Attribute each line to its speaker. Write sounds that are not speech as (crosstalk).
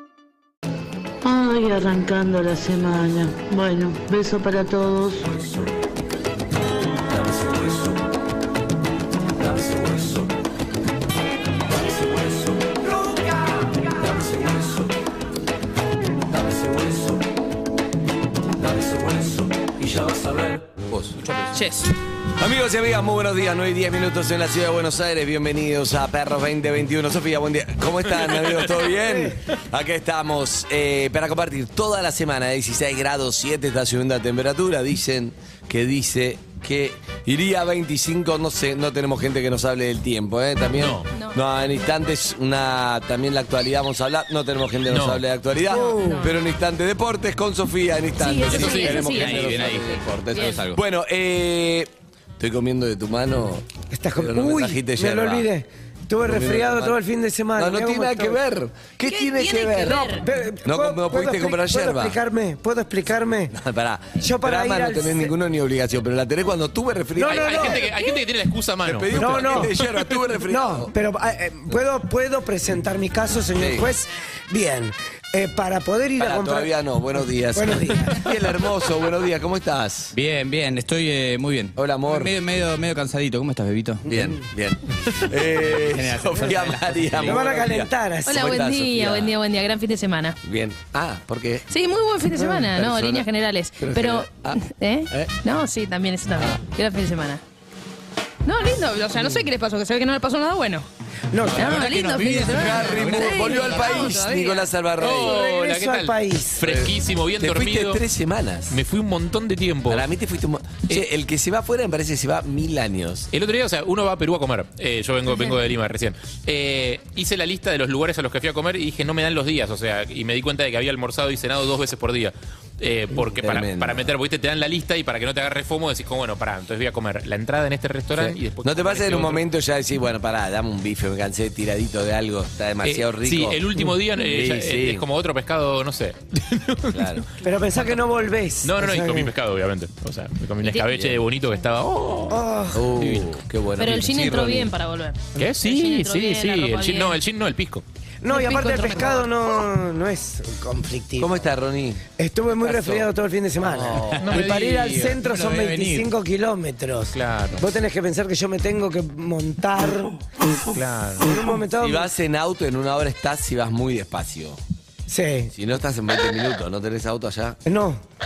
Speaker 1: Ay, arrancando la semana. Bueno, beso para todos.
Speaker 2: Yes.
Speaker 3: Amigos y amigas, muy buenos días. 9 y 10 minutos en la ciudad de Buenos Aires. Bienvenidos a Perros 2021. Sofía, buen día. ¿Cómo están, amigos? ¿Todo bien? Acá estamos eh, para compartir toda la semana. 16 grados 7 está subiendo la temperatura. Dicen que dice que iría a 25. No sé, no tenemos gente que nos hable del tiempo, ¿eh? También. No. en instantes, una, también la actualidad vamos a hablar. No tenemos gente que nos
Speaker 2: No.
Speaker 3: hable de actualidad. Pero en instante, deportes con Sofía. En instante,
Speaker 2: eso sí, eso
Speaker 3: tenemos
Speaker 2: sí,
Speaker 3: gente
Speaker 2: eso
Speaker 3: que
Speaker 2: sí.
Speaker 3: nos hable de deportes.
Speaker 2: Eso es algo.
Speaker 3: Bueno, eh, estoy comiendo de tu mano.
Speaker 4: Estás
Speaker 3: pero
Speaker 4: con...
Speaker 3: no me
Speaker 4: Uy,
Speaker 3: trajiste
Speaker 4: me,
Speaker 3: yerba.
Speaker 4: lo olvidé. Estuve
Speaker 3: Comiendo de tu
Speaker 4: resfriado
Speaker 3: mano.
Speaker 4: todo el fin de semana.
Speaker 3: No, no
Speaker 4: Mirá
Speaker 3: tiene
Speaker 4: cómo
Speaker 3: nada que
Speaker 4: estoy.
Speaker 3: ver. ¿Qué, tiene,
Speaker 5: tiene
Speaker 3: que
Speaker 5: que
Speaker 3: ver?
Speaker 5: ver?
Speaker 4: Pero, eh,
Speaker 3: No,
Speaker 4: ¿puedo-
Speaker 3: me pudiste
Speaker 4: puedo expli-
Speaker 3: comprar yerba.
Speaker 4: ¿Puedo explicarme? ¿Puedo explicarme?
Speaker 5: (laughs)
Speaker 3: Pará,
Speaker 4: Yo para
Speaker 3: drama
Speaker 4: ir
Speaker 3: no
Speaker 4: al
Speaker 3: tenés
Speaker 4: ce-
Speaker 3: ninguno ni obligación, pero la tenés cuando tuve resfriado.
Speaker 2: Hay, hay gente que, hay gente que tiene la excusa a mano.
Speaker 3: Pedí un
Speaker 4: No,
Speaker 3: paquete
Speaker 4: no.
Speaker 3: de yerba,
Speaker 4: (laughs)
Speaker 3: tuve resfriado.
Speaker 4: No, pero eh, eh, ¿puedo, ¿puedo presentar mi caso, señor
Speaker 3: Sí.
Speaker 4: juez? Bien, eh, para poder ir
Speaker 3: Pará,
Speaker 4: a comprar...
Speaker 3: todavía no,
Speaker 4: (laughs)
Speaker 3: buenos días.
Speaker 4: Buenos días.
Speaker 3: (laughs) Bien hermoso, buenos días, ¿cómo estás?
Speaker 6: Bien, bien, estoy eh, muy bien.
Speaker 3: Hola, amor.
Speaker 6: Medio, medio, medio cansadito. ¿Cómo estás, bebito?
Speaker 3: Bien, bien. Eh,
Speaker 6: General,
Speaker 3: Sofía
Speaker 6: general.
Speaker 3: María.
Speaker 4: Me van a calentar así.
Speaker 3: Hola,
Speaker 5: Hola,
Speaker 3: buen
Speaker 5: buen
Speaker 3: día,
Speaker 5: día,
Speaker 3: buen
Speaker 5: buen
Speaker 3: día,
Speaker 5: día, buen día. Gran fin de semana.
Speaker 3: Bien. Ah, porque
Speaker 5: Sí, muy buen fin de semana, ¿no?
Speaker 3: Ah, persona.
Speaker 5: Líneas generales.
Speaker 3: Pero en
Speaker 5: Pero,
Speaker 3: general- ah,
Speaker 5: (laughs) ¿eh?
Speaker 3: ¿eh? Ah.
Speaker 5: No, sí, también, eso también. Gran fin de semana. No, lindo. O sea, no sé qué les pasó, que se ve que no le pasó nada bueno.
Speaker 4: No,
Speaker 5: No, lindo fin de semana.
Speaker 3: Harry Moore
Speaker 5: Sí,
Speaker 3: volvió al
Speaker 5: no,
Speaker 3: país,
Speaker 5: todavía.
Speaker 3: Nicolás Alvarro.
Speaker 2: Hola, ¿qué
Speaker 4: Regreso al
Speaker 2: tal?
Speaker 4: país.
Speaker 2: Fresquísimo, bien
Speaker 3: Te fuiste
Speaker 2: dormido.
Speaker 3: tres semanas.
Speaker 2: Me fui un montón de tiempo.
Speaker 3: Para mí te fuiste un... mo- Che, el que se va afuera me parece que se va mil años.
Speaker 2: El otro día, o sea, uno va a Perú a comer. Eh, yo vengo, vengo de Lima recién. Eh, hice la lista de los lugares a los que fui a comer y dije, no me dan los días. O sea, y me di cuenta de que había almorzado y cenado dos veces por día. Eh, porque para,
Speaker 3: Tremendo.
Speaker 2: para meter, porque te dan la lista y para que no te agarre fomo decís, como bueno, pará, entonces voy a comer la entrada en este restaurante y después.
Speaker 3: ¿No te
Speaker 2: comer
Speaker 3: pasa en
Speaker 2: este
Speaker 3: un
Speaker 2: otro.
Speaker 3: momento ya decir, bueno, pará, dame un bife, me cansé tiradito de algo, está
Speaker 2: Eh,
Speaker 3: demasiado rico? Mm.
Speaker 2: Sí, el último día eh,
Speaker 3: Sí,
Speaker 2: ya, eh,
Speaker 3: sí,
Speaker 2: es como otro pescado,
Speaker 3: (laughs)
Speaker 2: no sé. (laughs)
Speaker 3: Claro.
Speaker 4: Pero pensá que no volvés.
Speaker 2: No, no, no,
Speaker 4: O
Speaker 2: y
Speaker 4: sea
Speaker 2: comí
Speaker 4: que-
Speaker 2: pescado, obviamente. O sea, me comí un
Speaker 5: Y te-
Speaker 2: escabeche de bonito que estaba. ¡oh!
Speaker 3: Uh, qué bueno.
Speaker 5: Pero el
Speaker 3: Sí,
Speaker 5: gin entró
Speaker 3: Ronnie.
Speaker 5: bien para volver. gin
Speaker 2: ¿Qué? Sí,
Speaker 5: entró
Speaker 2: sí,
Speaker 5: bien,
Speaker 2: sí.
Speaker 5: la
Speaker 2: El
Speaker 5: ropa
Speaker 2: gin, no,
Speaker 5: bien.
Speaker 2: el gin no, el pisco.
Speaker 4: No, y
Speaker 5: El pico
Speaker 4: aparte el
Speaker 5: entró
Speaker 4: pescado no, no es conflictivo.
Speaker 3: ¿Cómo está, Ronnie?
Speaker 4: Estuve muy
Speaker 3: Pasó.
Speaker 4: resfriado todo el fin de semana.
Speaker 2: no
Speaker 4: y
Speaker 2: me
Speaker 4: para ir al
Speaker 2: digas,
Speaker 4: centro
Speaker 6: no lo
Speaker 4: son
Speaker 6: veía venir.
Speaker 4: 25 kilómetros.
Speaker 2: Claro.
Speaker 4: Vos tenés que pensar que yo me tengo que montar.
Speaker 2: Claro.
Speaker 4: En un momento.
Speaker 3: Si vas en auto, en una hora estás si vas muy despacio.
Speaker 4: Sí.
Speaker 3: Si no estás en 20 minutos, ¿no tenés auto allá?
Speaker 4: No.